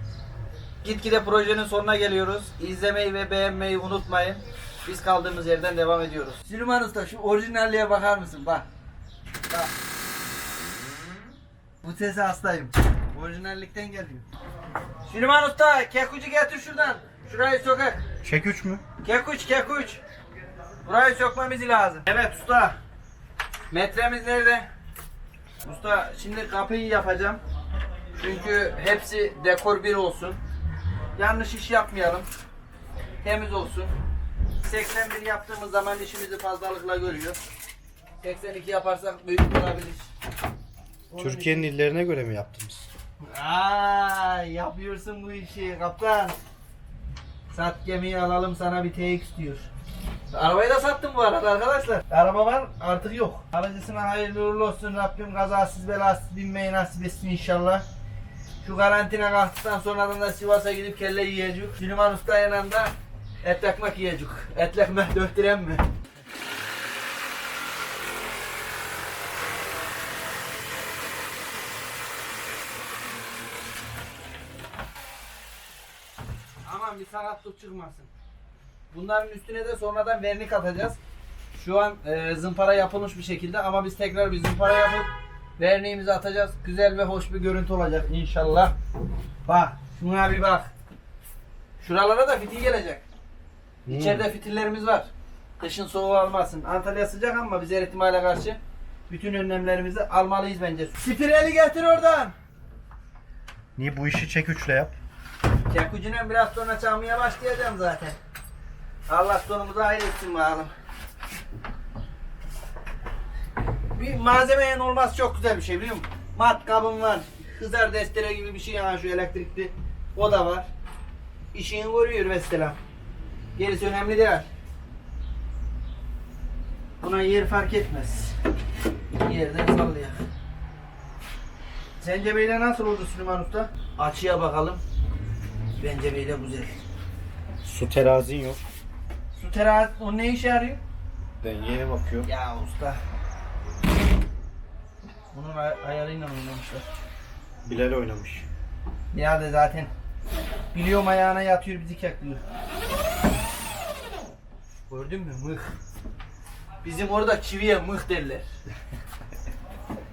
Gitgide projenin sonuna geliyoruz. İzlemeyi ve beğenmeyi unutmayın. Biz kaldığımız yerden devam ediyoruz. Süleyman Usta şu orijinalliğe bakar mısın? Bak. Bak. Bu sese hastayım. Orijinallikten geliyor. Süleyman Usta kekucu getir şuradan. Şurayı sokak. Çek 3 mü? Kekuç kekuç. Burayı sökmemiz lazım. Evet usta. Metremiz nerede? Usta şimdi kapıyı yapacağım. Çünkü hepsi dekor bir olsun. Yanlış iş yapmayalım. Temiz olsun. 81 yaptığımız zaman işimizi fazlalıkla görüyor. 82 yaparsak büyük olabilir. Türkiye'nin illerine göre mi yaptınız? Yapıyorsun bu işi kaptan. Sat gemiyi alalım sana bir TX diyor. Arabayı da sattım bu arada arkadaşlar. Araba var artık yok. Alıcısına hayırlı uğurlu olsun. Rabbim kazasız belasız binmeyi nasip etsin inşallah. Şu karantina kalktıktan sonradan da Sivas'a gidip kelle yiyecek. Süleyman Usta yanında et ekmek yiyecek. Et ekmek döktüren mi? Aman bir sakatlık çıkmasın. Bunların üstüne de sonradan vernik atacağız. Şu an e, zımpara yapılmış bir şekilde ama biz tekrar bir zımpara yapıp verniğimizi atacağız. Güzel ve hoş bir görüntü olacak inşallah. Bak şuna bir bak. Şuralara da fitil gelecek. İçeride fitillerimiz var. Kışın soğuğu almasın. Antalya sıcak ama biz her ihtimale karşı bütün önlemlerimizi almalıyız bence. Spirali getir oradan. Niye bu işi çek 3'le yap? Kekucuna biraz sonra çalmaya başlayacağım zaten. Allah sonumuzu hayretsin bakalım. Bir malzemeyen olmaz çok güzel bir şey biliyor musun? Mat kabın var. Hızar destere gibi bir şey yani şu elektrikli. O da var. İşini görüyor mesela. Gerisi önemli değil. Buna yer fark etmez. Yerden sallayak. Sence böyle nasıl oldu Süleyman Usta? Açıya bakalım. Bence böyle güzel. Su terazin yok. Su terazi o ne işe yarıyor? Dengeye bakıyor. Ya usta. Bunun ay- ayarıyla oynamışlar. Bilal oynamış. Ya da zaten biliyorum ayağına yatıyor bizi kekliyor. Gördün mü mıh. Bizim orada çiviye mıh derler.